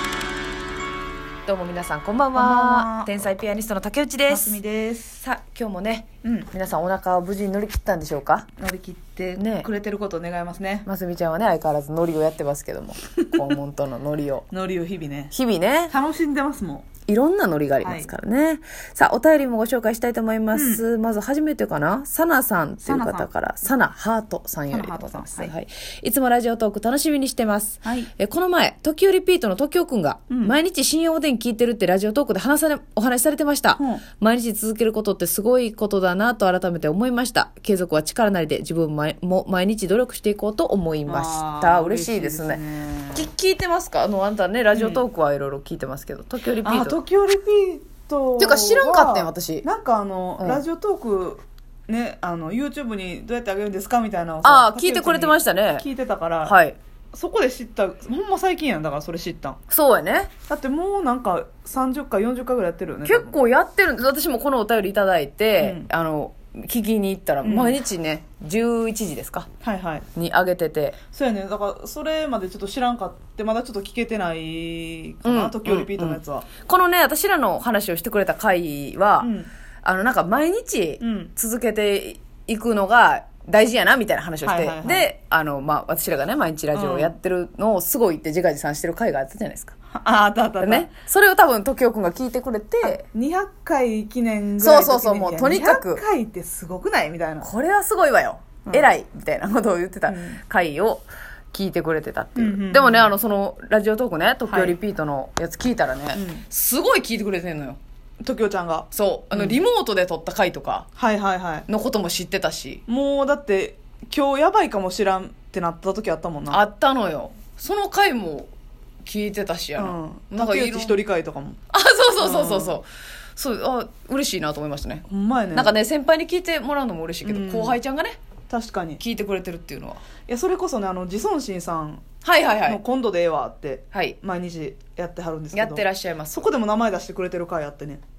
どうも皆さんこんばんはこんばんは天才ピアニストの竹内まですすみです。さあ今日もねうん。皆さんお腹を無事に乗り切ったんでしょうか乗り切ってねくれてることを願いますね。ますみちゃんはね相変わらずノリをやってますけど も肛門とのノリを乗りを日々ね。日々ね楽しんでますもいろんなノリがありますからね、さあお便りもご紹介したいと思います、まず初めてかなサナさんという方からサナハートさんよりでございます、サはいナハートさんい、つもラジオトーク楽しみにしてます、はいえこの前時折ピートの時おくんが、うん毎日深夜おでん聞いてるってラジオトークで話されお話しされてました、うん毎日続けることってすごいことだなと改めて思いました継続は力なりで自分もも毎日努力していこうと思いん。ましあたー嬉しいですね嬉しいですねき聞いてますかあのあんたねラジオトークはいろいろ聞いてますけど、時折ピートあ、時折ピートは。てか知らんかったん私なんかあの、うんラジオトーク、ね、あの、YouTube にどうやってあげるんですかみたいなのをさああ、聞いてくれてましたね。聞いてたから、はい。そこで知った、ほんま最近やん、だからそれ知ったん。そうやね。だってもうなんか30回、40回ぐらいやってるよね。結構やってるんです。私もこのお便りいただいて、うんあの、聞きに行ったら、ん毎日ね、11時ですか多分。はいはい。に上げてて。そうやねだからそれまでちょっと知らんかってまだちょっと聞けてないかな、うん時折ピートのやつはこのね、私らの話をしてくれた回は、うんあの、なんか毎日うん続けていくのが、大事やなみたいな話をして、はいはいはいであの、まあ、私らがね毎日ラジオをやってるのをすごいって自画自賛してる回があったじゃないですか、あああったあったあった、ね、それを多分時生くんが聞いてくれて200回記念ぐらいの時にそうそうそうもうとにかく200回ってすごくないみたいなこれはすごいわよ、うん偉いみたいなことを言ってたうん回を聞いてくれてたっていう、うんうんうんでもねあのそのラジオトークね東京はいリピートのやつ聞いたらね、うんすごい聞いてくれてんのよ時おちゃんがそうあの、リモートで撮った回とかはいはいはいのことも知ってたしもうだって今日やばいかもしらんってなった時あったもんなあったのよその回も聞いてたしやな,、うんなんかい時ろおち一人会とかもあそうそうそうそうそう、そうあ嬉しいなと思いましたねほんまやねなんかね先輩に聞いてもらうのも嬉しいけど、うん後輩ちゃんがね確かにい聞いてくれてるっていうのはやそれこそねあの自尊心さんはいはいはのい今度でええわってはい毎日やってはるんですけやどってらっしゃいますそこでも名前出してくれてる回あってね